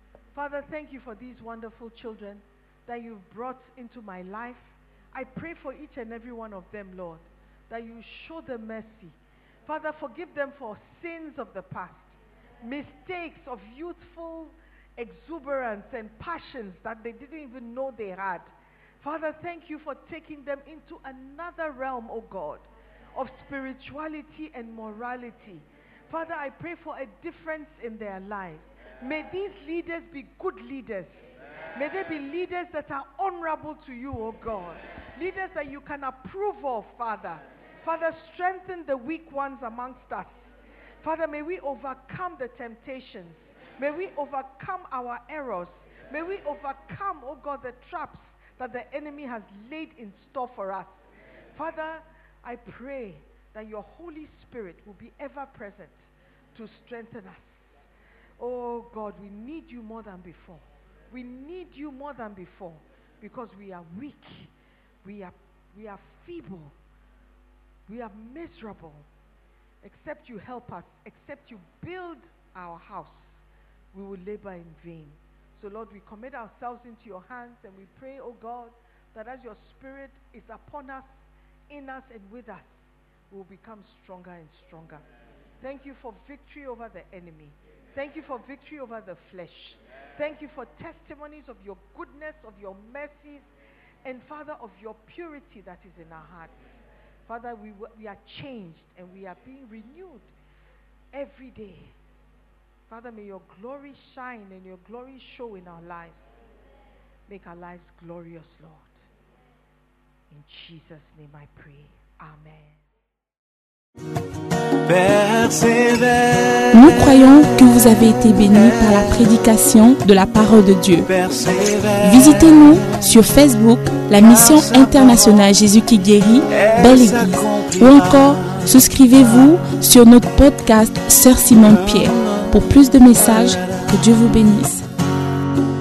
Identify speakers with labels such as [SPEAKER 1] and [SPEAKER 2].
[SPEAKER 1] Father, thank you for these wonderful children that you've brought into my life. I pray for each and every one of them, Lord, that you show them mercy. Father, forgive them for sins of the past, mistakes of youthful exuberance and passions that they didn't even know they had. Father, thank you for taking them into another realm, O God, of spirituality and morality. Father, I pray for a difference in their lives. May these leaders be good leaders. May they be leaders that are honorable to you, O God. Leaders that you can approve of, Father. Father, strengthen the weak ones amongst us. Father, may we overcome the temptations. May we overcome our errors. May we overcome, O God, the traps that the enemy has laid in store for us. Father, I pray that your Holy Spirit will be ever present to strengthen us. Oh God, we need you more than before. We need you more than before because we are weak. We are, we are feeble. We are miserable. Except you help us, except you build our house, we will labor in vain. So, Lord, we commit ourselves into your hands and we pray, oh God, that as your Spirit is upon us, in us, and with us, we will become stronger and stronger. Thank you for victory over the enemy. Thank you for victory over the flesh. Thank you for testimonies of your goodness, of your mercies, and Father, of your purity that is in our hearts. Father, we, w- we are changed and we are being renewed every day. Father, may your glory shine and your glory show in our lives. Make our lives glorious, Lord. In Jesus' name I pray. Amen.
[SPEAKER 2] Père sévère,
[SPEAKER 3] Nous croyons que vous avez été bénis par la prédication de la parole de Dieu.
[SPEAKER 2] Père sévère,
[SPEAKER 3] Visitez-nous sur Facebook, la mission internationale Jésus qui guérit, Belle Église. Ou encore, souscrivez-vous sur notre podcast Sœur Simone Pierre pour plus de messages. Que Dieu vous bénisse.